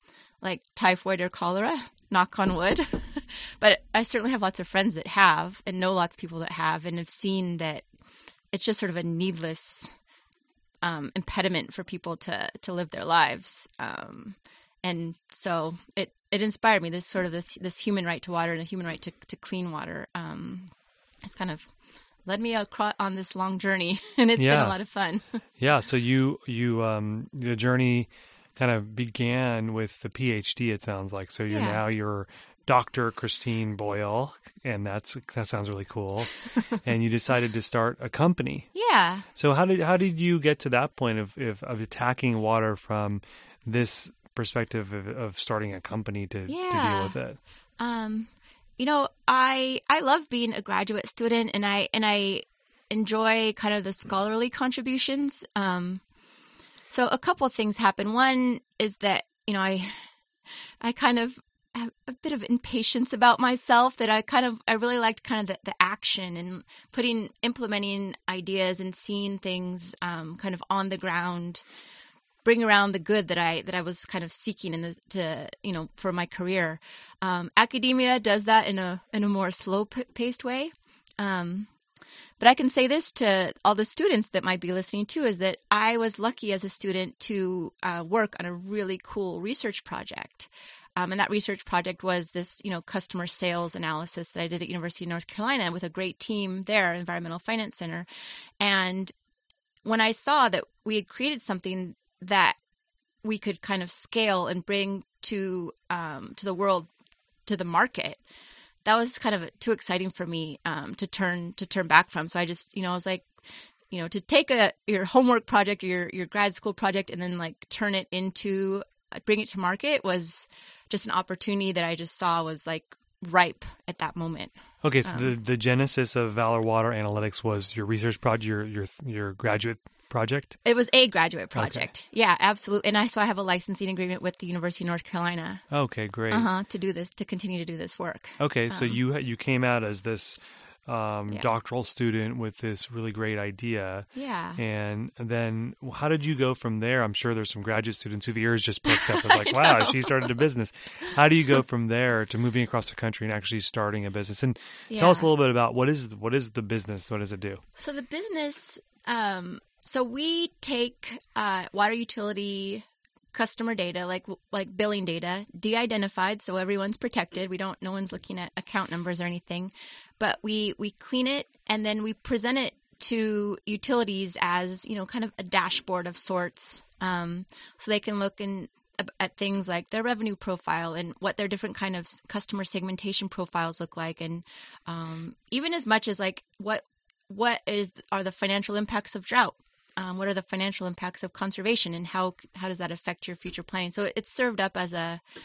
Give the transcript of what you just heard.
like typhoid or cholera knock on wood but I certainly have lots of friends that have and know lots of people that have and have seen that it's just sort of a needless um, impediment for people to to live their lives um, and so it it inspired me this sort of this this human right to water and a human right to, to clean water um, it's kind of led me across on this long journey and it's been a lot of fun Yeah, so you you um the journey kind of began with the PhD. It sounds like so you're Yeah. now you're Dr. Christine Boyle, and that's that sounds really cool. and you decided to start a company. yeah So how did how did you get to that point of of, of attacking water from this perspective of, of starting a company to, to deal with it? Um, you know, I I love being a graduate student, and I and I enjoy kind of the scholarly contributions. Um, so a couple of things happen. One is that you know I I kind of a bit of impatience about myself that I kind of I really liked kind of the, the action and putting implementing ideas and seeing things um, kind of on the ground bring around the good that I that I was kind of seeking in the to you know for my career. Um, academia does that in a in a more slow paced way. Um, but I can say this to all the students that might be listening too is that I was lucky as a student to uh, work on a really cool research project. Um, and that research project was this, you know, customer sales analysis that I did at University of North Carolina with a great team there, Environmental Finance Center. And when I saw that we had created something that we could kind of scale and bring to um, to the world, to the market, that was kind of too exciting for me um, to turn to turn back from. So I just, you know, I was like, you know, to take a your homework project your your grad school project and then like turn it into bring it to market was just an opportunity that I just saw was like ripe at that moment. Okay, so Um, the, the genesis of Valor Water Analytics was your research project, your your your graduate project. It was a graduate project. Yeah, absolutely. And I so I have a licensing agreement with the University of North Carolina Okay, great. uh-huh, to do this to continue to do this work. Okay, so Um, you you came out as this um, Yeah. doctoral student with this really great idea, Yeah. and then how did you go from there? I'm sure there's some graduate students whose ears just perked up. It's like, wow, she started a business. How do you go from there to moving across the country and actually starting a business? And tell us a little bit about what is what is the business? What does it do? So the business, um, so we take uh, water utility customer data, like like billing data, de-identified, so everyone's protected. We don't, no one's looking at account numbers or anything, but we we clean it and then we present it to utilities as you know, kind of a dashboard of sorts, um, so they can look and at things like their revenue profile and what their different kind of customer segmentation profiles look like and um, even as much as like what what is are the financial impacts of drought? Um, what are the financial impacts of conservation and how how does that affect your future planning? So it's served up as a